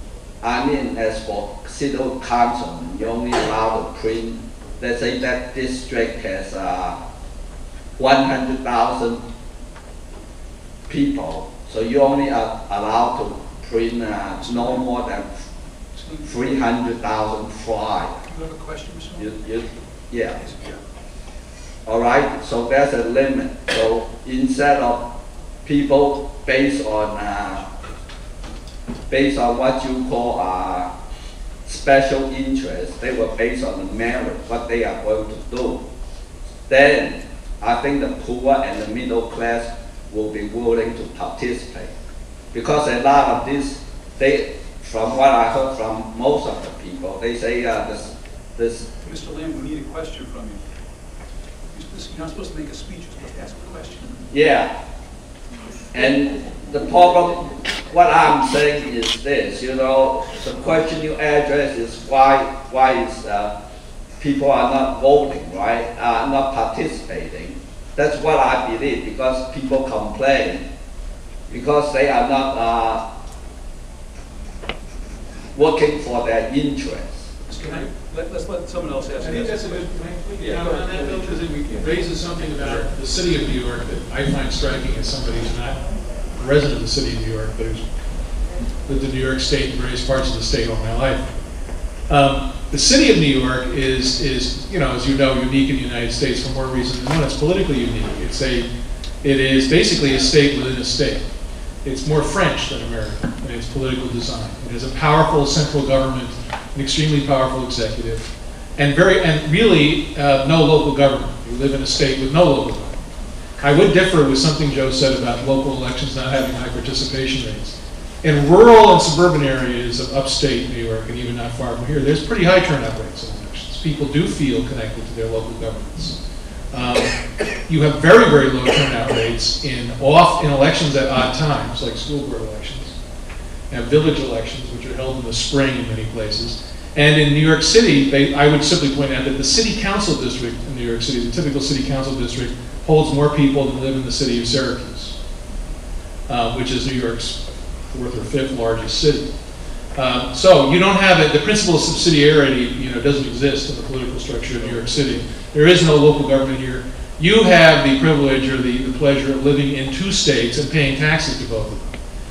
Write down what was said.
I mean, as for city council, you only allowed to print, let's say that district has uh, 100,000 people, so you only are allowed to print uh, no more than 300,000 flyers. You have a question, Mr. You, you, yeah. All right, so there's a limit. So instead of people based on, uh, based on what you call, uh, special interest, they were based on the merit, what they are going to do. Then, I think the poor and the middle class will be willing to participate. Because a lot of this, they, from what I heard from most of the people, they say, uh, this, this Mr. Lamb, we need a question from you. You're You're not supposed to make a speech, you're supposed to ask a question. Yeah. And the problem, what I'm saying is this, you know, the question you address is why, why is, uh, people are not voting, right, are not participating. That's what I believe, because people complain, because they are not, uh, working for their interests. Can let- let's let someone else I ask. think this. that's a good, can I quickly Yeah, on that, Bill? Because it raises something about the city of New York that I find striking as somebody who's not a resident of the city of New York, but lived in New York State and various parts of the state all my life. Um, The city of New York is, is, you know, as you know, unique in the United States for more reasons than one. It's politically unique. It's a, it is basically a state within a state. It's more French than American in its political design. It has a powerful central government, an extremely powerful executive, and very, and really, uh, no local government. You live in a state with no local government. I would differ with something Joe said about local elections not having high participation rates. In rural and suburban areas of upstate New York, and even not far from here, there's pretty high turnout rates in elections. People do feel connected to their local governments. Um, You have very, very low turnout rates in off, in elections at odd times, like school board elections, and village elections, which are held in the spring in many places. And in New York City, they, I would simply point out that the city council district in New York City, the typical city council district, holds more people than live in the city of Syracuse, uh, which is New York's fourth or fifth largest city. Um, So you don't have it, the principle of subsidiarity, you know, doesn't exist in the political structure of New York City. There is no local government here. You have the privilege or the the pleasure of living in two states and paying taxes to both of them.